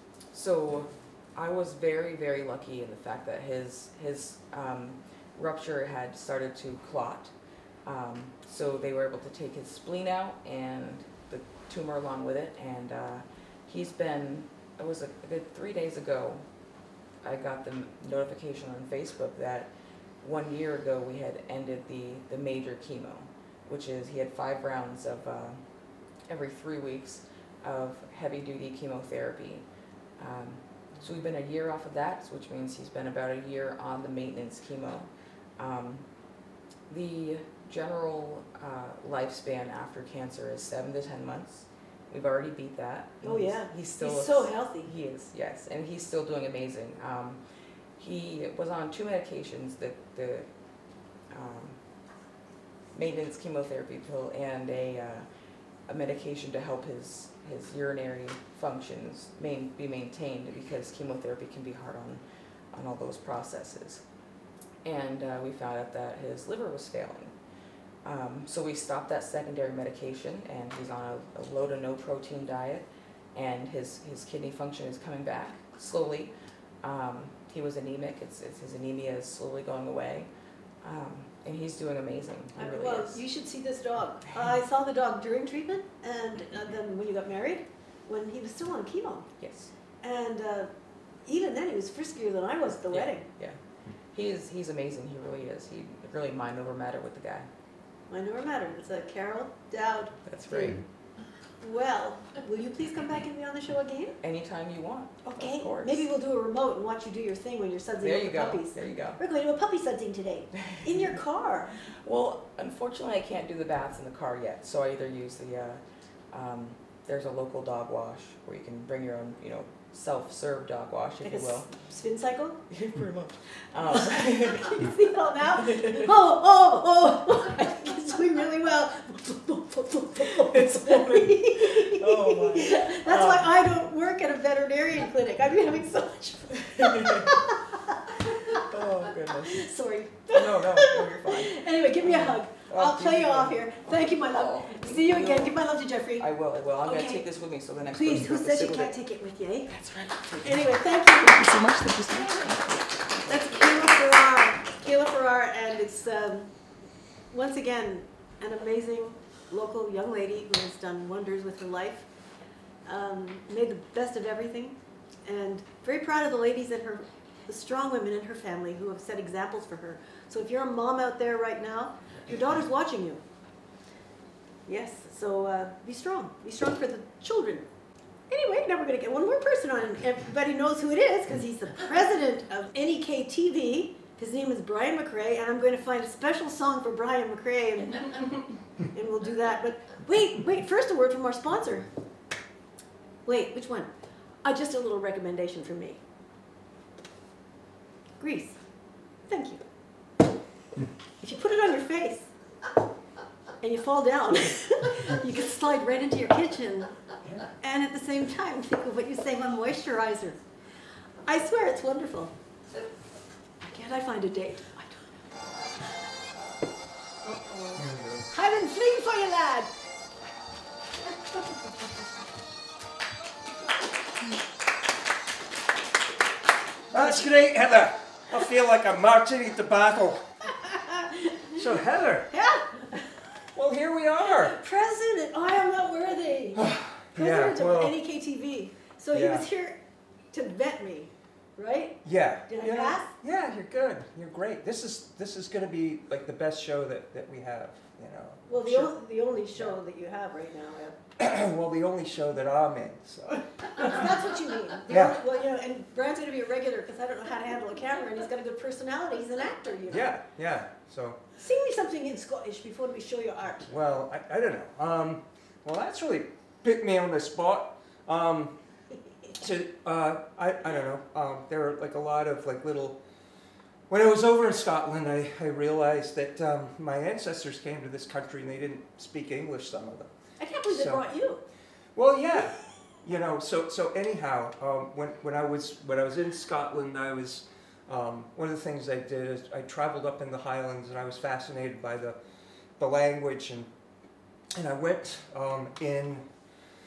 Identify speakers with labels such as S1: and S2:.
S1: so I was very, very lucky in the fact that his, his um, rupture had started to clot. Um, so they were able to take his spleen out and the tumor along with it, and uh, he's been it was a good three days ago, I got the notification on Facebook that one year ago we had ended the, the major chemo, which is he had five rounds of uh, every three weeks of heavy duty chemotherapy. Um, so we've been a year off of that, which means he's been about a year on the maintenance chemo. Um, the general uh, lifespan after cancer is seven to ten months. We've already beat that.
S2: Oh,
S1: He's-
S2: yeah.
S1: He's still
S2: he's so healthy.
S1: he is, yes, and he's still doing amazing. Um, he was on two medications, the, the, um, maintenance chemotherapy pill and a, uh, a medication to help his, his urinary functions main, be maintained because chemotherapy can be hard on, on all those processes. And, uh, we found out that his liver was failing. Um, so we stopped that secondary medication and he's on a, a low to no protein diet and his, his kidney function is coming back slowly. Um, he was anemic, it's, it's, his anemia is slowly going away. Um, and he's doing amazing, he really
S2: well,
S1: is.
S2: you should see this dog. I saw the dog during treatment, and uh, then when you got married, when he was still on chemo,
S1: Yes,
S2: and uh, even then he was friskier than I was at the
S1: Yeah.
S2: wedding.
S1: yeah. He is, he's amazing, he really is. He really mind over matter with the guy.
S2: Mind over matter. It's a Carol Dowd.
S1: That's right.
S2: Well, will you please come back and be on the show again?
S1: Anytime you want,
S2: Okay.
S1: of course.
S2: Maybe we'll do a remote and watch you do your thing when you're sudsing
S1: There you
S2: the
S1: go,
S2: puppies.
S1: there you go.
S2: We're going to a puppy sudsing today in your car.
S1: Well, unfortunately, I can't do the baths in the car yet, so I either use the, uh, um, there's a local dog wash where you can bring your own, you know, self-serve dog wash, if
S2: Like
S1: you will.
S2: spin cycle.
S1: Pretty much. Um,
S2: Can you see it all now? Oh, oh, oh! I think it's doing really well.
S1: It's funny. Oh, my.
S2: That's why I don't work at a veterinarian clinic. I'm having so much fun.
S1: oh goodness.
S2: Sorry.
S1: No, no, no, you're fine.
S2: Anyway, give me a hug.
S1: Oh,
S2: I'll play you
S1: thank
S2: off here. Thank you, my love.
S1: Oh,
S2: See you
S1: thank
S2: again. Give my love to Jeffrey.
S1: I will, I will. I'm gonna
S2: Okay.
S1: take this with me, so the next
S2: Please,
S1: person
S2: who says you can't
S1: it.
S2: take it with you, eh?
S1: That's right.
S2: Anyway, thank you.
S1: Thank you so much. Thank you so much.
S2: That's Kayla Farrar. Kayla Farrar, and it's um, once again an amazing local young lady who has done wonders with her life, um, made the best of everything, and very proud of the ladies and her, the strong women in her family who have set examples for her. So if you're a mom out there right now, your daughter's watching you. Yes, so uh, be strong. Be strong for the children. Anyway, now we're going to get one more person on, everybody knows who it is because he's the president of NEK TV. His name is Brian McRae, and I'm going to find a special song for Brian McRae, and, and we'll do that. But wait, wait, first a word from our sponsor. Wait, which one? Uh, just a little recommendation from me. Grease. Thank you. If you put it on your face and you fall down, you can slide right into your kitchen and at the same time think of what you save on moisturizer. I swear it's wonderful. Can't I find a date? I don't know. Fleeing for you, lad.
S3: That's great, Heather. I feel like I'm marching into battle. So, Heather,
S2: Yeah,
S3: well, here we are.
S2: President, I am not worthy. President
S3: well-
S2: of NEK TV. So he was here to vet me, right?
S3: Yeah.
S2: Did I
S3: you know,
S2: pass?
S3: Yeah, you're good. You're great. This is this is going to be like the best show that, that we have. You know.
S2: Well, the,
S3: Sure.
S2: o- the only show that you have right now.
S3: Well, the only show that I'm in. So.
S2: That's, what you mean. The
S3: Yeah.
S2: only- well, you know, and Brian's going to be a regular because I don't know how to handle a camera, and he's got a good personality. He's an actor, you know.
S3: Yeah, yeah. So,
S2: Sing me something in Scottish before we show your art.
S3: well, I, I don't know. Um, well, that's really put me on the spot. Um, so, uh, I, I don't know. Um, there were like a lot of like little. When I was over in Scotland, I, I realized that um, my ancestors came to this country and they didn't speak English. Some of them.
S2: I can't they
S3: So-
S2: brought you.
S3: Well, yeah, you know. So so anyhow, um, when when I was when I was in Scotland, I was um, one of the things I did is I traveled up in the Highlands, and I was fascinated by the the language, and and I went um, in